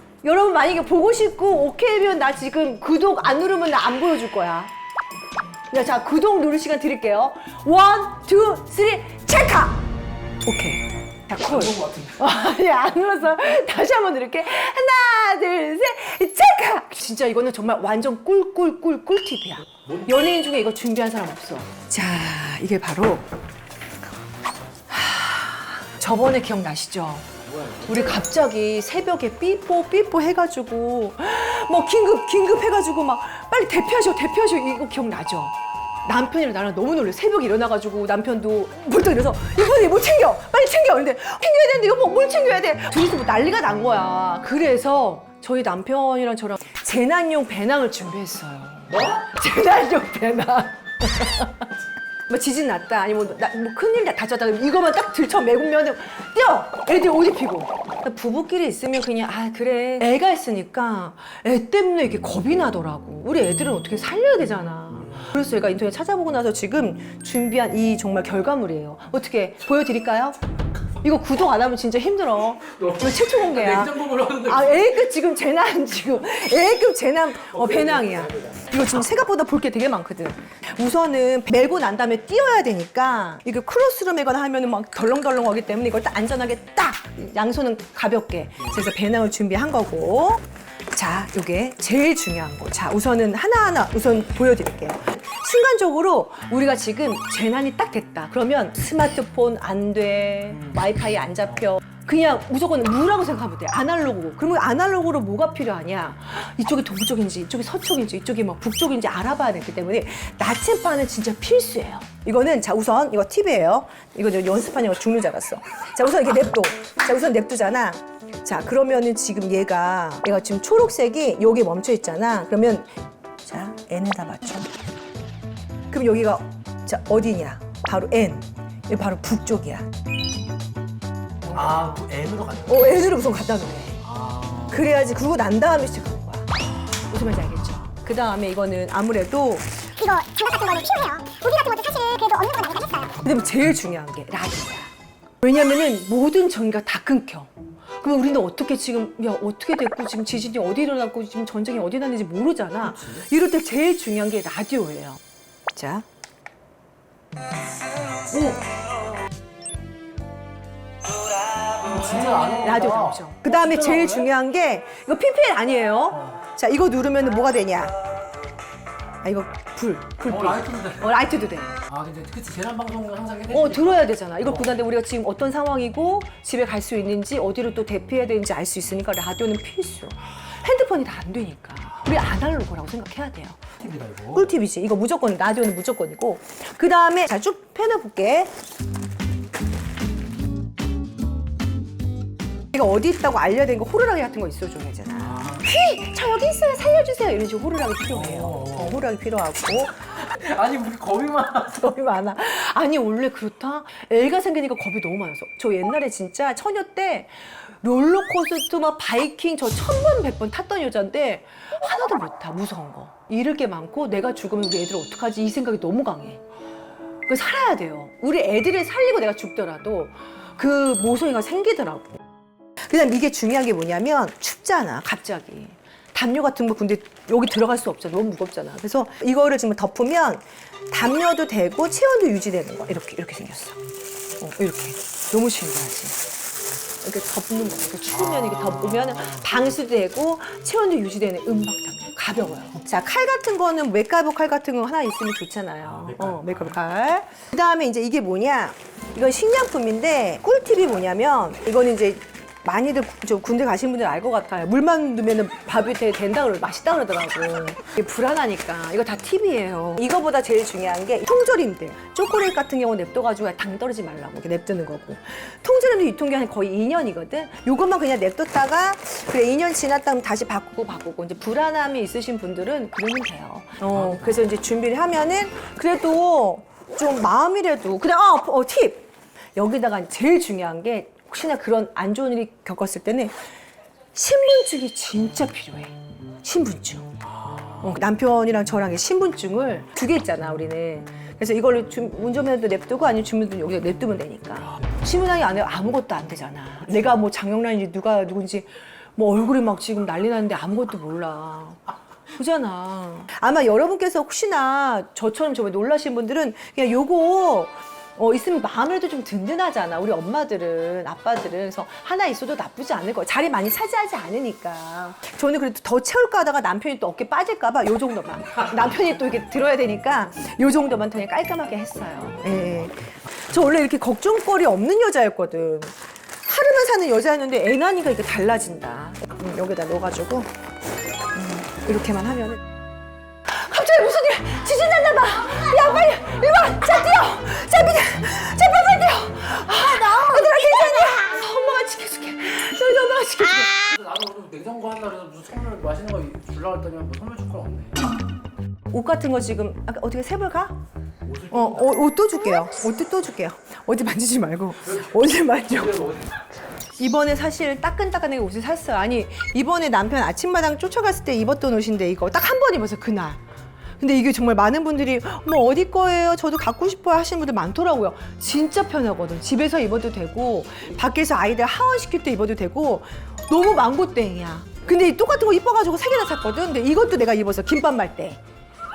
여러분 만약에 보고 싶고 오케이면 나 지금 구독 안 누르면 나 안 보여줄 거야. 네, 자 구독 누를 시간 드릴게요. 원, 투, 쓰리, 체크. 오케이. 자 콜. 그런 거 같은데. 아니 안 눌러서 다시 한번 누를게. 하나, 둘, 셋, 체크. 진짜 이거는 정말 완전 꿀꿀꿀 꿀팁이야. 연예인 중에 이거 준비한 사람 없어. 자 이게 바로 하, 저번에 기억나시죠? 우리 갑자기 새벽에 삐뽀 삐뽀 해가지고 뭐 긴급 긴급 해가지고 막 빨리 대피하셔 대피하셔 이거 기억나죠? 남편이랑 나랑 너무 놀래 새벽에 일어나가지고 남편도 벌떡 일어서 이번에 뭐 챙겨! 빨리 챙겨! 근데 챙겨야 되는데 여보 뭘 챙겨야 돼. 둘이서 뭐 난리가 난 거야. 그래서 저희 남편이랑 저랑 재난용 배낭을 준비했어요. 뭐? 재난용 배낭 뭐 지진 났다 아니면 뭐, 나- 뭐 큰일 다 다쳤다 이거만 딱 들쳐 매우면 뛰어! 애들 옷 입히고. 부부끼리 있으면 그냥 아 그래. 애가 있으니까 애 때문에 이게 겁이 나더라고. 우리 애들은 어떻게 살려야 되잖아. 그래서 제가 인터넷 찾아보고 나서 지금 준비한 이 정말 결과물이에요. 어떻게 보여드릴까요? 이거 구독 안 하면 진짜 힘들어 이거 최초 공개야 냉장고를 하는데. 아, A급 지금 재난 지금 A급 재난 어, 배낭이야. 이거 지금 생각보다 볼 게 되게 많거든. 우선은 메고 난 다음에 띄어야 되니까 이거 크로스로 메거나 하면은 막 덜렁덜렁 하기 때문에 이걸 딱 안전하게 딱 양손은 가볍게 그래서 배낭을 준비한 거고. 자, 요게 제일 중요한 거. 자, 우선은 하나하나 우선 보여드릴게요. 순간적으로 우리가 지금 재난이 딱 됐다. 그러면 스마트폰 안 돼, 와이파이 안 잡혀. 그냥 무조건 무라고 생각하면 돼. 아날로그고. 그러면 아날로그로 뭐가 필요하냐? 이쪽이 동쪽인지, 이쪽이 서쪽인지, 이쪽이 뭐 북쪽인지 알아봐야 되기 때문에 나침반은 진짜 필수예요. 이거는 자 우선 이거 팁이에요. 이거 저 연습하냐고 죽는 줄 알았어. 자 우선 이렇게 냅둬. 자 우선 냅두잖아. 자 그러면은 지금 얘가 얘가 지금 초록색이 여기 멈춰 있잖아. 그러면 자 n에다 맞춰. 그럼 여기가 자 어디냐? 바로 N. 여기 바로 북쪽이야. 아, 또 N으로 갔다. 어, N으로 우선 갖다 놓래. 아. 그래야지 그러고 난 다음에 시작하는 거야. 무슨 말인지 알겠죠? 그 다음에 이거는 아무래도 이거 장갑 같은 거는 필요해요. 우비 같은 것도 사실 그래도 없는 건 아니긴 했어요. 그다음에 제일 중요한 게 라디오야. 왜냐면은 모든 전기가 다 끊겨. 그럼 우리는 어떻게 지금 야 어떻게 됐고 지금 지진이 어디 일어났고 지금 전쟁이 어디 났는지 모르잖아. 이럴 때 제일 중요한 게 라디오예요. 자. 진짜 안 라디오 당첨. 그 다음에 제일 중요한 게 이거 PPL 아니에요. 자 이거 누르면 뭐가 되냐? 아 이거 불 불빛. 어, 라이트도 돼. 어, 라이트도 돼. 아, 근데 그치 재난 방송은 항상 해야 어 들어야 되잖아. 이걸 보는데 우리가 지금 어떤 상황이고 집에 갈 수 있는지 어디로 또 대피해야 되는지 알 수 있으니까 라디오는 필수. 핸드폰이 다 안 되니까 우리 아날로그라고 생각해야 돼요. 팁이다 이거. 꿀팁이지. 이거 무조건 라디오는 무조건이고. 그 다음에 자 쭉 펴내볼게. 이거 어디 있다고 알려야 되는 거 호루라기 같은 거 있어줘야 되잖아. 아. 휘! 저 여기 있어요. 살려주세요. 이런 식으로 호루라기 필요해요. 어. 어, 호루라기 필요하고. 아니 우리 겁이 많아서. 겁이 많아. 아니 원래 그렇다. 애가 생기니까 겁이 너무 많아서. 저 옛날에 진짜 처녀 때 롤러코스터 막 바이킹 저 천번 백 번 탔던 여잔데 하나도 못 타. 무서운 거. 잃을 게 많고 내가 죽으면 우리 애들 어떡하지 이 생각이 너무 강해. 그 살아야 돼요. 우리 애들을 살리고 내가 죽더라도 그 모성애가 생기더라고. 그다음 이게 중요한 게 뭐냐면 춥잖아 갑자기. 담요 같은 거 근데 여기 들어갈 수 없잖아. 너무 무겁잖아. 그래서 이거를 지금 덮으면 담요도 되고 체온도 유지되는 거야. 이렇게 이렇게 생겼어. 어, 이렇게. 너무 신기하지 이렇게 덮는 거 이렇게 추우면 이렇게 덮으면 방수도 되고 체온도 유지되는 음박 담요. 가벼워요. 자 칼 같은 거는 맥가브 칼 같은 거 하나 있으면 좋잖아요. 맥가브 어, 맥가브 칼. 그다음에 이제 이게 뭐냐? 이건 식량품인데 꿀팁이 뭐냐면 이거는 이제 많이들 구- 저 군대 가신 분들 알 것 같아요. 물만 넣으면 밥이 되게 된다 그러 맛있다 그러더라고. 이게 불안하니까 이거 다 팁이에요. 이거보다 제일 중요한 게 통조림들. 초콜릿 같은 경우 냅둬가지고 당 떨어지 말라고 이렇게 냅두는 거고. 통조림도 유통기한이 거의 2년이거든. 요것만 그냥 냅뒀다가 그래 2년 지났다 면 다시 바꾸고 바꾸고 이제 불안함이 있으신 분들은 그러면 돼요. 어 그래서 이제 준비를 하면은 그래도 좀 마음이라도 그냥 어, 어 팁. 여기다가 제일 중요한 게 혹시나 그런 안 좋은 일이 겪었을 때는 신분증이 진짜 필요해. 신분증. 어, 남편이랑 저랑 신분증을 두 개 있잖아 우리는. 그래서 이걸로 주, 운전면허도 냅두고 아니면 주민도 여기다 냅두면 되니까. 신분상이 안에 아무것도 안 되잖아. 내가 뭐 장영란인지 누가 누군지 뭐 얼굴이 막 지금 난리 났는데 아무것도 몰라. 그잖아. 아마 여러분께서 혹시나 저처럼 저번에 놀라신 분들은 그냥 요거 어, 있으면 마음에도 좀 든든하잖아. 우리 엄마들은, 아빠들은. 그래서 하나 있어도 나쁘지 않을 거야. 자리 많이 차지하지 않으니까. 저는 그래도 더 채울까 하다가 남편이 또 어깨 빠질까봐 요 정도만. 남편이 또 이렇게 들어야 되니까 요 정도만 그냥 깔끔하게 했어요. 예. 저 원래 이렇게 걱정거리 없는 여자였거든. 하루만 사는 여자였는데 애 나니까 이게 달라진다. 음, 여기다 넣어가지고. 음, 이렇게만 하면은. 갑자기 무슨 일 지진 났나 봐. 야 빨리 일로 와. 자 뛰어. 자 밑에. 자 빨리 뛰어. 아 나. 얘들아 괜찮냐? 엄마가 지켜줄게. 너희 엄마가 지켜줄게. 나도 오늘 냉장고 한다 그래서 무슨 선물 맛있는 거 주려고 했더니 뭐 선물 줄 건 없네. 옷 같은 거 지금 아까 어떻게 세벌 가? 옷을 어, 어 줄게요. 옷도 또 줄게요. 어디 만지지 말고 옷을 만져. 그래서 어디 이번에 사실 따끈따끈하게 옷을 샀어요. 아니 이번에 남편 아침마당 쫓아갔을 때 입었던 옷인데 이거 딱 한 번 입어서 그날. 근데 이게 정말 많은 분들이 뭐 어디 거예요? 저도 갖고 싶어요 하시는 분들 많더라고요. 진짜 편하거든. 집에서 입어도 되고 밖에서 아이들 하원 시킬 때 입어도 되고 너무 망고땡이야. 근데 이 똑같은 거 이뻐가지고 세 개나 샀거든. 근데 이것도 내가 입어서 김밥 말 때.